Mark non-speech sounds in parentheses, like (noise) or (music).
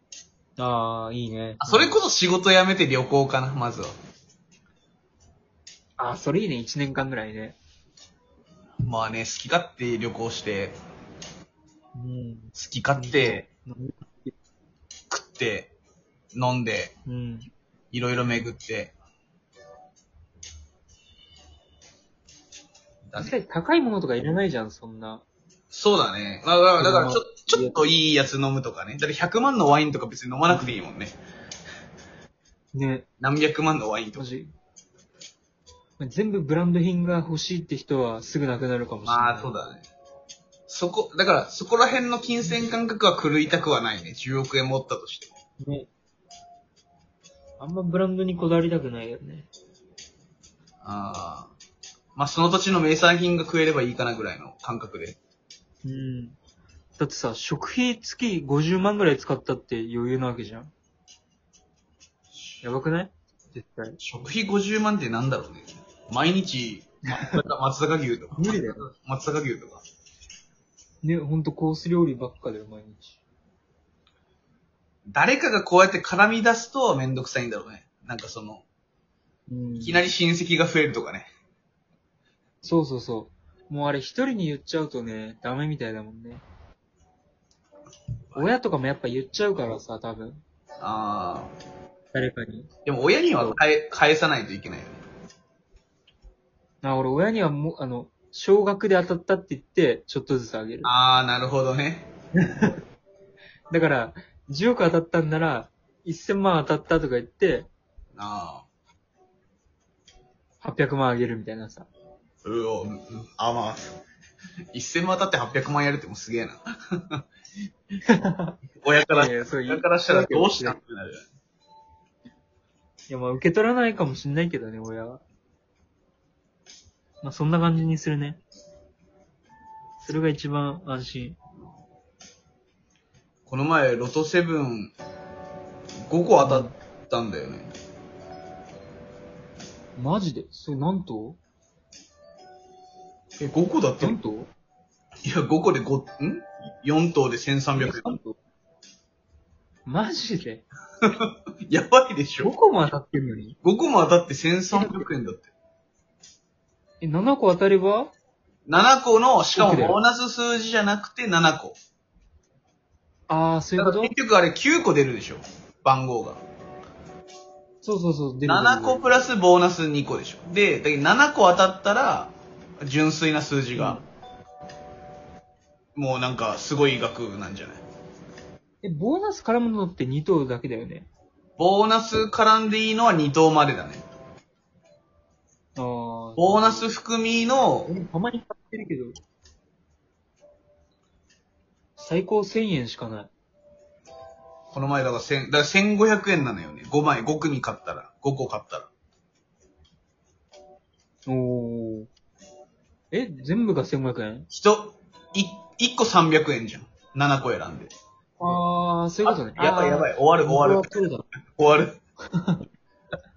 あー、いいね。あそれこそ仕事辞めて旅行かな、まずは。あー、それいいね、1年間ぐらいね。まあね、好き勝手旅行して、うん。好き勝手食って、飲んで、うん。いろいろ巡って。だ確かに高いものとかいらないじゃん、そんな。そうだね。まあ、だからだからちょうん、ちょっといいやつ飲むとかね。だって100万のワインとか別に飲まなくていいもんね。ね、何百万のワインとマか。ジ。全部ブランド品が欲しいって人はすぐなくなるかもしれない。まあ、そうだね。そこ、だから、そこら辺の金銭感覚は狂いたくはないね。10億円持ったとしても。ね。あんまブランドにこだわりたくないよね。ああ。まあ、その土地の名産品が食えればいいかなぐらいの感覚で。うん。だってさ、食費月50万ぐらい使ったって余裕なわけじゃん。やばくない絶対。食費50万ってなんだろうね。毎日、松坂 (laughs) 松坂牛とか。無理だよ。松坂牛とか。ね、ほんとコース料理ばっかだよ、毎日。誰かがこうやって絡み出すとめんどくさいんだろうね。なんかその、うんいきなり親戚が増えるとかね。そうそうそう。もうあれ一人に言っちゃうとね、ダメみたいだもんね。親とかもやっぱ言っちゃうからさ、多分。あ誰かに。あ。でも親には返返さないといけないよね。あ、俺親にはもう、あの、少額で当たったって言って、ちょっとずつあげる。ああ、なるほどね。だから、10億当たったんなら、1000万当たったとか言って、ああ。 800万あげるみたいなさ。うお、うんあ、まあ、1000万当たって800万やるってもうすげえな。 (laughs) 親から、いやいやそういう親からしたらどうしたってなる。いや、まあ受け取らないかもしんないけどね、親は。まあそんな感じにするね。それが一番安心。この前、ロトセブン、5個当たったんだよね。マジでそれ何頭え、5個だったの ?4 頭いや、5個で5、ん ?4 頭で1300 ?3 頭マジで円。やばいでし ?5 ょ個も当たってんのに ?5 個も当たって1300円だって。え、7個当たれば7個の、しかも僕だよボーナス数字じゃなくて7個。あー、そういうだこからと結局あれ9個出るでしょ番号が。そうそうそう、出る7個出るプラスボーナス2個でしょ。で、だけど7個当たったら、純粋な数字が、もうなんかすごい額なんじゃない出るえ、ボーナス絡むのって2頭だけだよね。ボーナス絡んでいいのは2等までだね。あー。ボーナス含みの、俺もたまに買ってるけど。最高1000円しかない。この前だから千、だから1500円なのよね。5枚、5組買ったら、5個買ったら。おー。え、全部が1500円人、い、1個300円じゃん。7個選んで。あー、そういうことね。あやばいやばい。い、終わる終わる、る。だ終わる。